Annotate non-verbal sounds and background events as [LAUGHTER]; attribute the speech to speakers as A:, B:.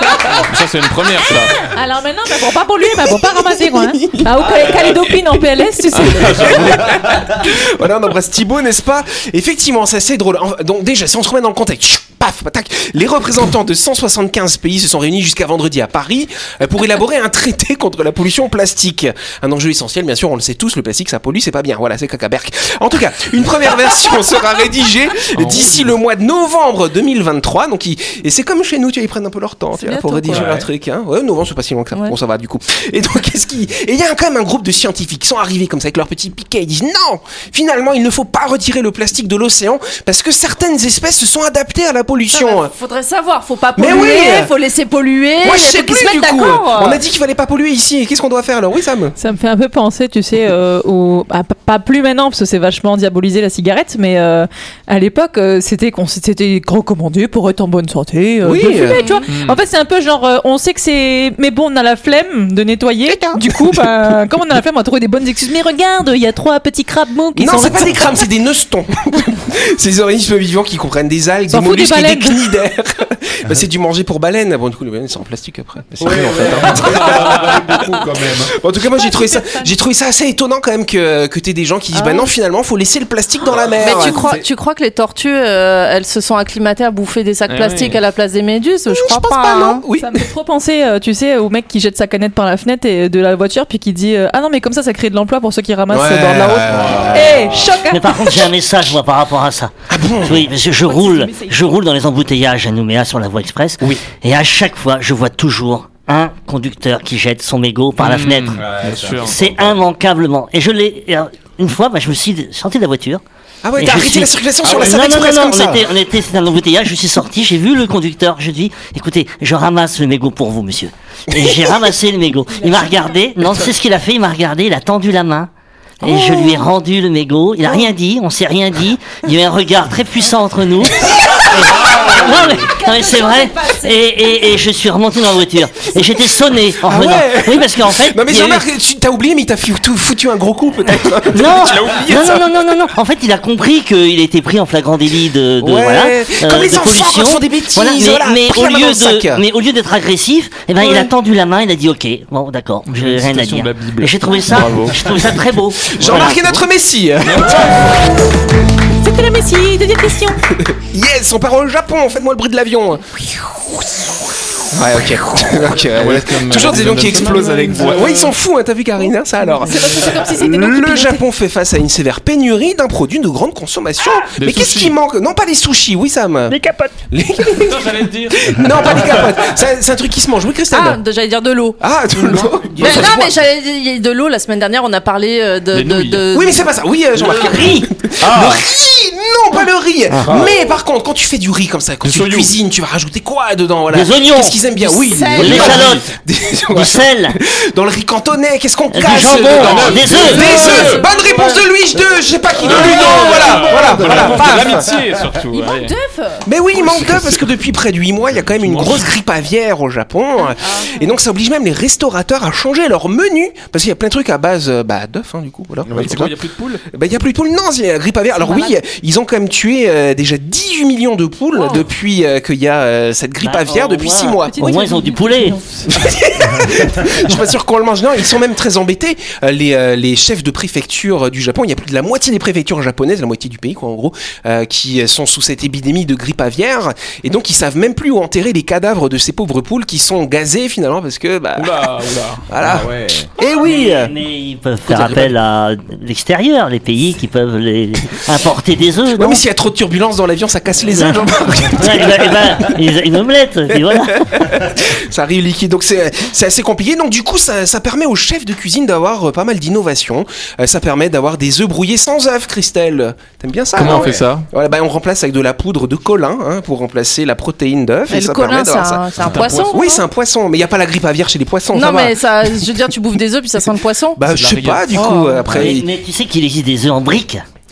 A: Ça c'est une première ça
B: Alors maintenant, mais bon, pas pour lui, mais bon, pas ramasser quoi. Hein.
C: [LAUGHS]
B: Ah, ou Cal- Calédopine en PLS, tu sais.
C: Ah. Voilà, on embrasse Thibaut, n'est-ce pas Effectivement, c'est assez drôle. Enfin, Donc déjà, si on se remet dans le contexte, chou, paf, tac, les représentants de 175 pays se sont réunis jusqu'à vendredi à Paris euh, pour élaborer un traité [LAUGHS] contre la pollution plastique. Un enjeu essentiel, bien sûr, on le sait tous, le plastique ça pollue, c'est pas bien. Voilà, c'est cacaberc. En tout cas, une première version [LAUGHS] sera rédigée d'ici le mois de novembre 2023. Donc, ils- et c'est comme chez nous, tu vois, ils prennent un peu leur temps, tu vois, pour
B: bientôt,
C: rédiger
A: quoi.
C: leur
A: Ouais.
C: truc. Hein. Ouais, novembre, c'est pas si loin que ça.
D: Ouais.
C: Bon, ça va du coup. Et donc, qu'est-ce qui. Et il y a quand même un groupe de scientifiques qui sont arrivés comme ça avec leur petit piquet. Ils disent non Finalement, il ne faut pas retirer le plastique de l'océan parce que certaines espèces se sont adaptées à la pollution.
D: Putain, Faudrait savoir, Ah bah, faut pas
C: Mais
D: polluer,
C: oui
D: faut laisser polluer,
C: Moi,
D: il
C: je
D: y a
C: sais
D: ceux qui
C: plus
D: se mettent
C: du coup.
D: d'accord. hein.
C: On a dit qu'il fallait pas polluer ici. Qu'est-ce qu'on doit faire alors Oui, Sam
B: Ça me fait un peu penser, tu sais, euh, au... ah, p- pas plus maintenant, parce que c'est vachement diabolisé la cigarette, mais euh, à l'époque, euh, c'était qu'on c'était recommandé pour être en bonne santé. euh,
C: Oui. hmm.
B: de fumer, tu vois. En fait, c'est un peu genre, euh, on sait que c'est. Mais bon, on a la flemme de nettoyer. Du coup, bah, comme on a la flemme, on va trouver des bonnes excuses. Mais regarde, il y a trois petits crabes qui
C: non,
B: sont
C: c'est pas des
D: [LAUGHS]
C: crabes, c'est des neustons. [LAUGHS] Ces organismes vivants qui comprennent des algues, des
B: S'en fout des
C: mollusques et des
B: baleines.
C: cnidaires. [LAUGHS] bah, c'est du manger pour baleines. Bon, du coup, les baleines, c'est en plastique après. Bah, c'est
E: Ouais,
C: nul, en fait. [LAUGHS]
E: ouais. Ah, bah, beaucoup, quand même.
C: En tout cas, moi j'ai trouvé ça, j'ai trouvé ça assez étonnant quand même que que t'aies des gens qui disent bah non finalement faut laisser le plastique dans la mer.
D: Ah Mais tu crois, tu crois que les tortues, euh, elles se sont acclimatées à bouffer des sacs
A: Eh
D: plastiques
A: oui.
D: à la place des méduses Je
C: Je
D: crois
C: pense pas,
D: hein.
C: non. Oui.
B: Ça me fait trop penser, euh, tu sais, au mec qui jette sa canette par la fenêtre et de la voiture, puis qui dit euh, Ah non, mais comme ça, ça crée de l'emploi pour ceux qui ramassent
C: Ouais,
B: euh, dans la route.
C: ouais,
B: Eh, choc hein.
F: Mais par contre, j'ai un message moi par rapport à ça.
C: Ah
F: Oui, parce que je roule, je roule dans les embouteillages à Nouméa sur la voie express.
C: Oui.
F: Et à chaque fois, je vois toujours un conducteur qui jette son mégot par la
A: Mmh,
F: fenêtre.
A: Bien sûr
F: C'est immanquablement. Et je l'ai. et, euh, Une fois, bah, je me suis sorti de la voiture.
C: Ah ouais,
F: Et
C: t'as
F: je
C: arrêté
F: suis- Ah,
C: la circulation sur la
F: Non,
C: salle
F: non,
C: express
F: non, non,
C: comme ça.
F: On était, on était, c'était un embouteillage, je suis sorti, j'ai vu le conducteur, je lui ai dit, écoutez, je ramasse le mégot pour vous, monsieur. Et j'ai ramassé le
C: [LAUGHS]
F: mégot. Il m'a regardé, non, c'est ce qu'il a fait, il m'a regardé, il a tendu la main. Et je lui
C: Oh.
F: ai rendu le mégot. Il a rien dit, on s'est rien dit. Il y a eu un regard très puissant entre nous. Et- non, mais, non, mais c'est vrai. Et, et, et je suis remonté dans la voiture. Et j'étais sonné en
C: Ah
F: revenant.
C: ouais
F: Oui, parce qu'en fait.
C: Non mais
F: il y a eu-
C: Jean-Marc, tu t'as oublié mais t'as foutu, foutu un gros coup peut-être.
F: non,
C: [LAUGHS] tu l'as oublié
F: non,
C: ça.
F: non, non, non, non, non. En fait, il a compris qu'il était pris en flagrant délit de, de
C: Ouais,
F: voilà, euh,
C: comme les
F: de
C: enfants quand
F: pollution.
C: ils font des bêtises,
F: Voilà, mais,
C: voilà,
F: mais
C: pris
F: au
C: la main dans
F: lieu
C: le sac.
F: de, mais au lieu d'être agressif, eh ben, il a tendu la main, il a dit OK, bon, d'accord, j'ai
A: Une
F: rien à
A: citation
F: dire.
A: de la Bible.
F: Et j'ai trouvé ça,
A: Bravo.
F: j'ai trouvé ça très beau.
C: Jean-Marc
F: Voilà.
C: est notre Messie.
B: C'était le
C: [LAUGHS]
B: Messie, deuxième question.
C: Yes, on part au Japon. Faites-moi le bruit de l'avion. Ouais,
A: [LAUGHS]
C: ok. Ok, ouais.
A: comme,
C: Toujours
A: euh,
C: des
A: Donald
C: gens qui
A: Trump.
C: explosent avec vous. Ouais, ils s'en foutent, hein, t'as vu Karine, hein, ça alors.
D: C'est parce que c'est comme si c'était nous qui
C: Le
D: pilotions.
C: Japon fait face à une sévère pénurie d'un produit de grande consommation.
A: Ah, Des
C: Mais qu'est-ce
A: sushis.
C: qui manque Non, pas les sushis, oui, Sam. [LAUGHS] Les capotes.
A: Putain, j'allais le dire.
C: Non, pas les capotes. C'est c'est un truc qui se mange, oui,
D: Ah,
C: Christelle.
D: de- j'allais dire de l'eau.
C: Ah, tout le monde.
D: Mais non, mais j'allais dire de l'eau. La semaine dernière, on a parlé euh, de.
A: Des
D: de-
A: nouilles.
D: de-
C: Oui, mais c'est pas ça. Oui, euh, Jean-Marc.
F: Le riz. Ah.
C: Le riz Non, pas le riz Mais par contre, quand tu fais du riz comme ça, quand
A: Du
C: tu le
A: soyou.
C: cuisines, tu vas rajouter quoi dedans voilà.
F: Des oignons.
C: Qu'est-ce qu'ils aiment bien Oui,
D: sel.
C: oignons.
F: Des échalotes.
C: Des-
F: du sel,
C: Dans le riz cantonais, qu'est-ce qu'on
F: du
C: casse dedans
F: jambon, des œufs. Ah.
C: Des œufs. Bonne réponse de Louis II Je sais pas qui de Ludo
E: Ah,
C: Voilà, voilà, voilà
A: De
C: paf.
A: l'amitié surtout.
D: Il manque
A: ouais.
D: d'œufs.
C: Mais oui, il manque d'œufs parce que depuis près de 8 mois, il y a quand même une grosse grippe aviaire au Japon.
F: Ah.
C: Et donc, ça oblige même les restaurateurs à changer leur menu parce qu'il y a plein de trucs à base euh, bah, d'œufs, hein, du coup. Voilà.
A: Mais c'est quoi, il y a plus de poules
C: Bah, il n'y a plus de poules. Non, il y a la grippe aviaire. Alors oui, ils ont quand même tué euh, déjà 18 millions de poules depuis euh, qu'il y a euh, cette grippe
F: Bah,
C: aviaire
F: au
C: depuis
F: moins-
C: 6 mois.
F: Au moins, ils ont du poulet.
C: Je suis pas sûr qu'on le mange. Non, ils sont même très embêtés. Euh, les, euh, les chefs de préfecture euh, du Japon, il y a plus de la moitié des préfectures japonaises, la moitié du pays, quoi, en gros, euh, qui euh, sont sous cette épidémie de grippe aviaire. Et donc, ils savent même plus où enterrer les cadavres de ces pauvres poules qui sont gazées finalement parce que, bah,
A: Oula, oula.
C: voilà.
E: Ah ouais.
C: Eh oui!
F: Mais, mais ils peuvent faire appel à l'extérieur, les pays qui peuvent les importer des œufs.
C: Ouais,
F: non
C: mais s'il y a trop de turbulence dans l'avion, ça casse les hein. âges. [LAUGHS]
F: Ouais, eh ben- eh ben, ils- une omelette, et voilà.
C: Ça arrive liquide, donc c'est c'est assez compliqué. Donc du coup, ça, ça permet aux chefs de cuisine d'avoir euh, pas mal d'innovations. Euh, ça permet d'avoir des œufs brouillés sans œufs, Christelle. T'aimes bien ça
A: Comment
C: non
A: on fait ça
C: Voilà, bah, on remplace avec de la poudre de colin hein, pour remplacer la protéine d'œuf.
D: Mais le
C: ça
D: colin,
C: permet
D: c'est
C: d'avoir
D: un, c'est un poisson.
C: Oui,
D: non
C: c'est un poisson, mais il n'y a pas la grippe aviaire chez les poissons. ça
D: Non,
C: va.
D: mais ça, je veux dire, tu bouffes des œufs puis ça sent le poisson.
C: Bah,
A: de
C: je
A: la
C: sais
A: rigueur. Ah,
C: pas, du
D: Oh.
C: coup, euh, après.
F: Mais,
C: il-
F: mais tu sais qu'il existe des œufs en briques.